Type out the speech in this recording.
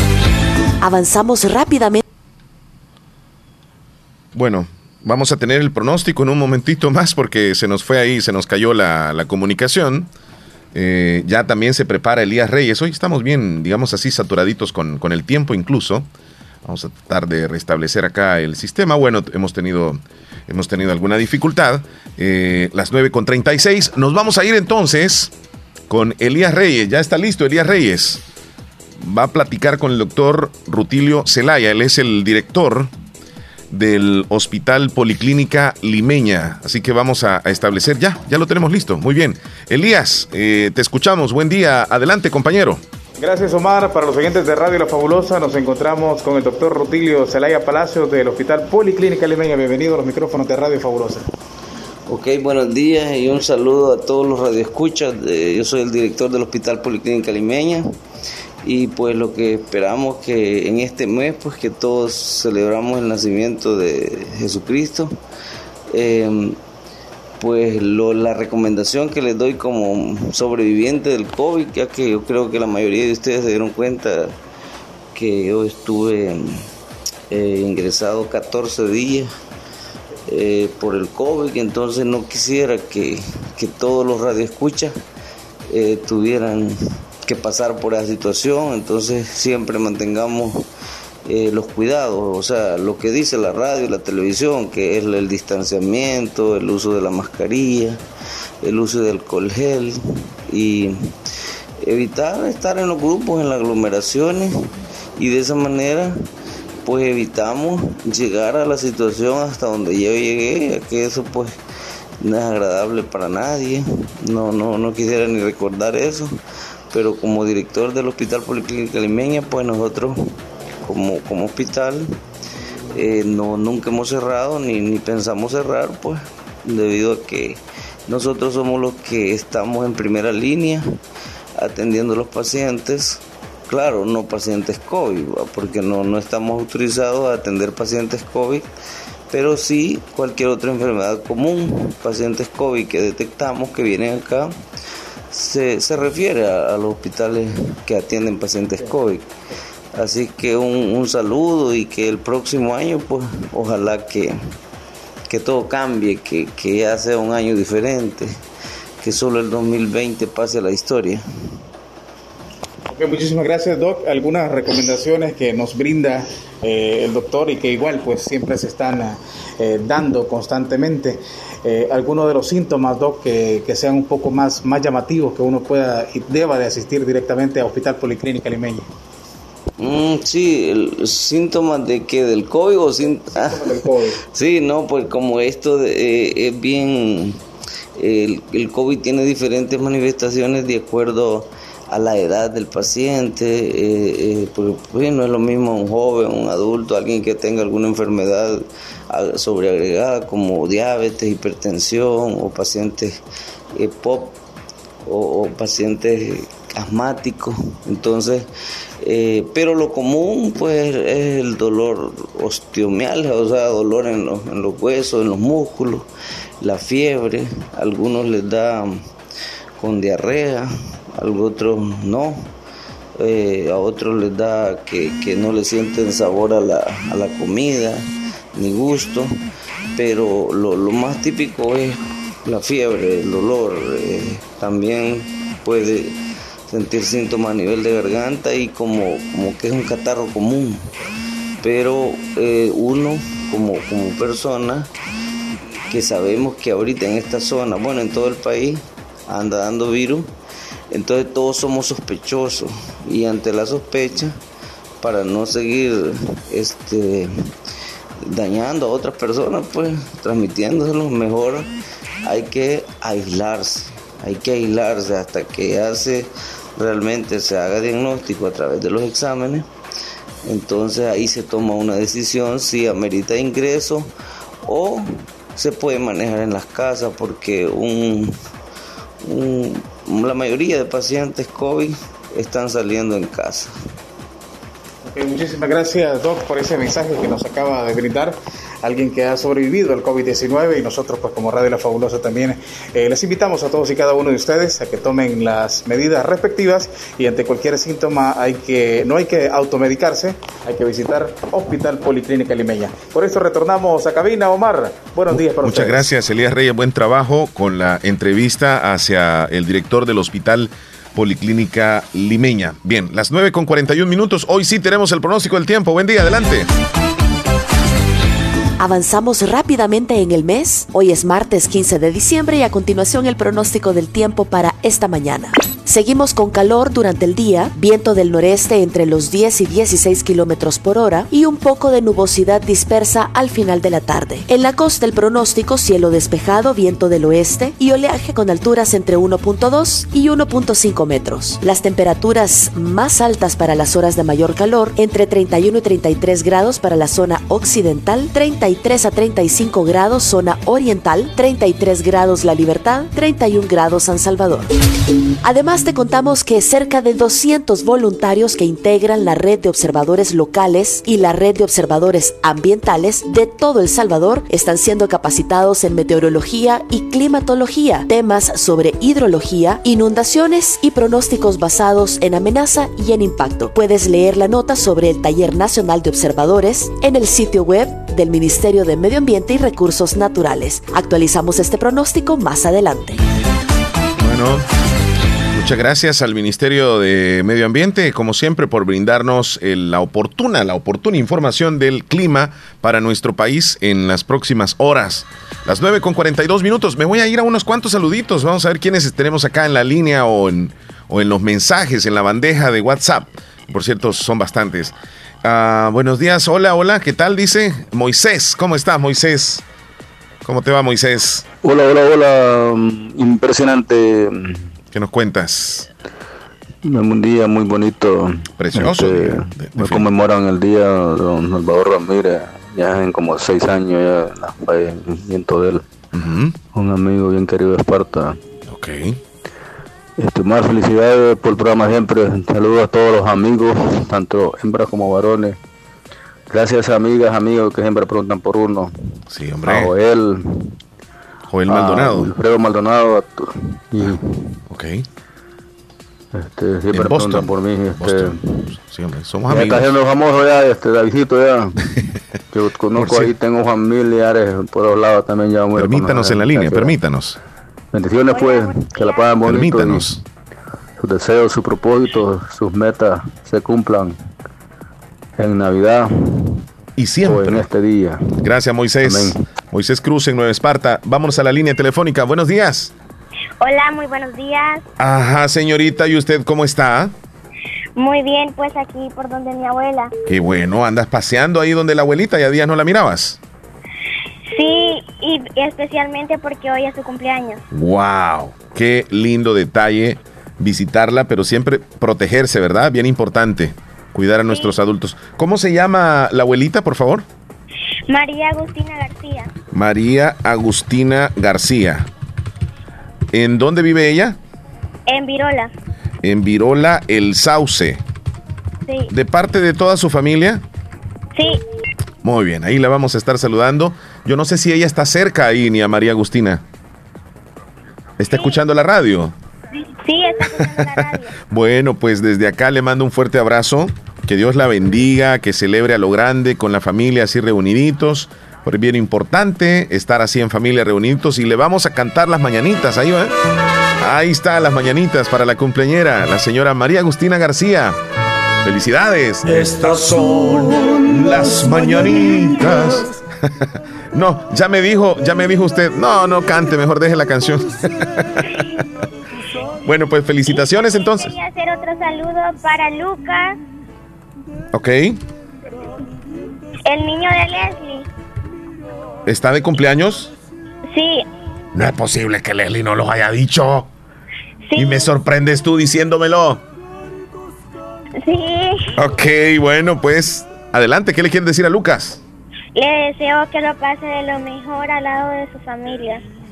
Avanzamos rápidamente. Bueno, vamos a tener el pronóstico en un momentito más porque se nos fue ahí, se nos cayó la, la comunicación. Eh, ya también se prepara Elías Reyes. Hoy estamos bien, digamos así, saturaditos con, con el tiempo incluso. Vamos a tratar de restablecer acá el sistema. Bueno, hemos tenido, hemos tenido alguna dificultad. Eh, las 9 con 36. Nos vamos a ir entonces con Elías Reyes. Ya está listo Elías Reyes. Va a platicar con el doctor Rutilio Celaya. Él es el director del Hospital Policlínica Limeña. Así que vamos a, a establecer ya, ya lo tenemos listo. Muy bien. Elías, eh, te escuchamos. Buen día. Adelante, compañero. Gracias Omar. Para los oyentes de Radio La Fabulosa nos encontramos con el doctor Rutilio Celaya Palacios del Hospital Policlínica Limeña. Bienvenido a los micrófonos de Radio Fabulosa. Ok, buenos días y un saludo a todos los radioescuchas. de- Yo soy el director del Hospital Policlínica Limeña y pues lo que esperamos que en este mes pues que todos celebramos el nacimiento de Jesucristo. Eh, pues lo- la recomendación que les doy como sobreviviente del COVID, ya que yo creo que la mayoría de ustedes se dieron cuenta que yo estuve eh, ingresado 14 días eh, por el COVID, entonces no quisiera que, que todos los radioescuchas eh, tuvieran que pasar por esa situación, entonces siempre mantengamos eh, los cuidados, o sea, lo que dice la radio y la televisión, que es el distanciamiento, el uso de la mascarilla, el uso de alcohol y evitar estar en los grupos, en las aglomeraciones y de esa manera pues evitamos llegar a la situación hasta donde yo llegué, que eso pues no es agradable para nadie, no, no, no quisiera ni recordar eso, pero como director del Hospital Policlínica Limeña, pues nosotros como, como hospital eh, no, nunca hemos cerrado ni, ni pensamos cerrar, pues debido a que nosotros somos los que estamos en primera línea atendiendo a los pacientes, claro, no pacientes COVID, porque no, no estamos autorizados a atender pacientes COVID, pero sí cualquier otra enfermedad común, pacientes COVID que detectamos que vienen acá, se, se refiere a, a los hospitales que atienden pacientes COVID. Así que un, saludo y que el próximo año, pues ojalá que, que todo cambie, que, que ya sea un año diferente, que solo el 2020 pase a la historia. muchísimas gracias, Doc. Algunas recomendaciones que nos brinda eh, el doctor y que igual pues siempre se están eh, dando constantemente. Eh, algunos de los síntomas, Doc, que, que, sean un poco más, más llamativos, que uno pueda y deba de asistir directamente a Hospital Policlínica Limeña. Mm, sí, el, síntomas de que del COVID o sin... sí, no, pues como esto eh, es bien, el, el, COVID tiene diferentes manifestaciones de acuerdo a la edad del paciente, eh, eh pues, pues, no es lo mismo un joven, un adulto, alguien que tenga alguna enfermedad sobreagregada como diabetes, hipertensión o pacientes POP o, pacientes asmáticos. Entonces, eh, pero lo común pues es el dolor osteomialgia, o sea, dolor en los, en los huesos, en los músculos, la fiebre, algunos les da con diarrea, a otros no, eh, a otros les da que, no le sienten sabor a la, a la comida, ni gusto, pero lo, más típico es la fiebre, el dolor, eh, también puede sentir síntomas a nivel de garganta y como, como que es un catarro común. Pero eh, uno como, como persona que sabemos que ahorita en esta zona, bueno, en todo el país anda dando virus, entonces todos somos sospechosos. Y ante la sospecha, para no seguir este, dañando a otras personas, pues transmitiéndoselo mejor, hay que aislarse, hay que aislarse hasta que hace realmente se haga diagnóstico a través de los exámenes, entonces ahí se toma una decisión si amerita ingreso o se puede manejar en las casas porque un, la mayoría de pacientes COVID están saliendo en casa. muchísimas gracias, Doc, por ese mensaje que nos acaba de brindar alguien que ha sobrevivido al COVID-19 y nosotros pues como Radio La Fabulosa también eh, les invitamos a todos y cada uno de ustedes a que tomen las medidas respectivas y ante cualquier síntoma hay que no hay que automedicarse, hay que visitar Hospital Policlínica Limeña. Por eso retornamos a cabina, Omar. Buenos días para Muchas gracias, Elías Reyes. Buen trabajo con la entrevista hacia el director del Hospital Policlínica Limeña. Bien, las 9 con 41 minutos. Hoy sí tenemos el pronóstico del tiempo. Buen día, adelante. Avanzamos rápidamente en el mes. Hoy es martes 15 de diciembre y a continuación el pronóstico del tiempo para esta mañana. Seguimos con calor durante el día, viento del noreste entre los 10 y 16 kilómetros por hora y un poco de nubosidad dispersa al final de la tarde. En la costa el pronóstico cielo despejado, viento del oeste y oleaje con alturas entre 1.2 y 1.5 metros. Las temperaturas más altas para las horas de mayor calor entre 31 y 33 grados para la zona occidental, 33 a 35 grados zona oriental, 33 grados La Libertad, 31 grados San Salvador. Además te contamos que cerca de 200 voluntarios que integran la red de observadores locales y la red de observadores ambientales de todo El Salvador están siendo capacitados en meteorología y climatología, temas sobre hidrología, inundaciones y pronósticos basados en amenaza y en impacto. Puedes leer la nota sobre el Taller Nacional de Observadores en el sitio web del Ministerio de Medio Ambiente y Recursos Naturales. Actualizamos este pronóstico más adelante. Bueno. Muchas gracias al Ministerio de Medio Ambiente, como siempre, por brindarnos la oportuna, la oportuna información del clima para nuestro país en las próximas horas. Las 9 con 42 minutos. Me voy a ir a unos cuantos saluditos. Vamos a ver quiénes tenemos acá en la línea o en, o en los mensajes, en la bandeja de WhatsApp. Por cierto, son bastantes. Ah, buenos días, hola, hola, ¿qué tal? Dice Moisés. ¿Cómo estás, Moisés? ¿Cómo te va, Moisés? Hola, hola, hola. Impresionante ¿Qué nos cuentas? Un día muy bonito. Precioso. Este, conmemoran el día de don Salvador Ramírez, ya en como seis años ya el fallecimiento de él. Un amigo bien querido de Esparta. Ok. Este, más felicidades por el programa siempre. Saludos a todos los amigos, tanto hembras como varones. Gracias amigas, amigos que siempre preguntan por uno. Sí, hombre. A Joel. Joel Maldonado. Alfredo Maldonado. Y, ok. Este, siempre preguntan por mí. Este, somos ya amigos. casi nos famosos ya, este, Davidito ya. Yo conozco ahí, tengo familiares por los lados también ya. muy Permítanos en la línea, permítanos. Bendiciones pues, que la pasen bonito. Permítanos. Sus deseos, sus propósitos, sus metas se cumplan en Navidad. Y siempre. O en este día. Gracias, Moisés. Moisés Cruz en Nueva Esparta. Vámonos a la línea telefónica. Buenos días. Hola, muy buenos días. Ajá, señorita. ¿Y usted cómo está? Muy bien, pues aquí por donde mi abuela. Qué bueno, andas paseando ahí donde la abuelita, ya días no la mirabas. Sí, y especialmente porque hoy es su cumpleaños. ¡Wow! Qué lindo detalle visitarla, pero siempre protegerse, ¿verdad? Bien importante. Cuidar a nuestros adultos. ¿Cómo se llama la abuelita, por favor? María Agustina García, María Agustina García. ¿En dónde vive ella? en Virola. En Virola, El Sauce. Sí, ¿De parte de toda su familia? sí, Muy bien, ahí la vamos a estar saludando. Yo no sé si ella está cerca ahí, ni a María Agustina. ¿Está escuchando la radio? sí, está escuchando la radio. Bueno, pues desde acá le mando un fuerte abrazo. Que Dios la bendiga, que celebre a lo grande con la familia así reuniditos. Por bien importante estar así en familia reunidos y le vamos a cantar las mañanitas. Ahí va. ¿eh? Ahí está las mañanitas para la cumpleañera, la señora María Agustina García. Felicidades. Estas son las mañanitas. No, ya me dijo, ya me dijo usted, no, no cante, mejor deje la canción. Bueno, pues felicitaciones entonces. Quería hacer otro saludo para Lucas, Ok, el niño de Leslie. ¿está de cumpleaños? Sí, No es posible que Leslie no los haya dicho. Y me sorprendes tú diciéndomelo. sí. Ok, bueno, pues adelante, ¿qué le quieres decir a Lucas? Le deseo que lo pase de lo mejor al lado de su familia.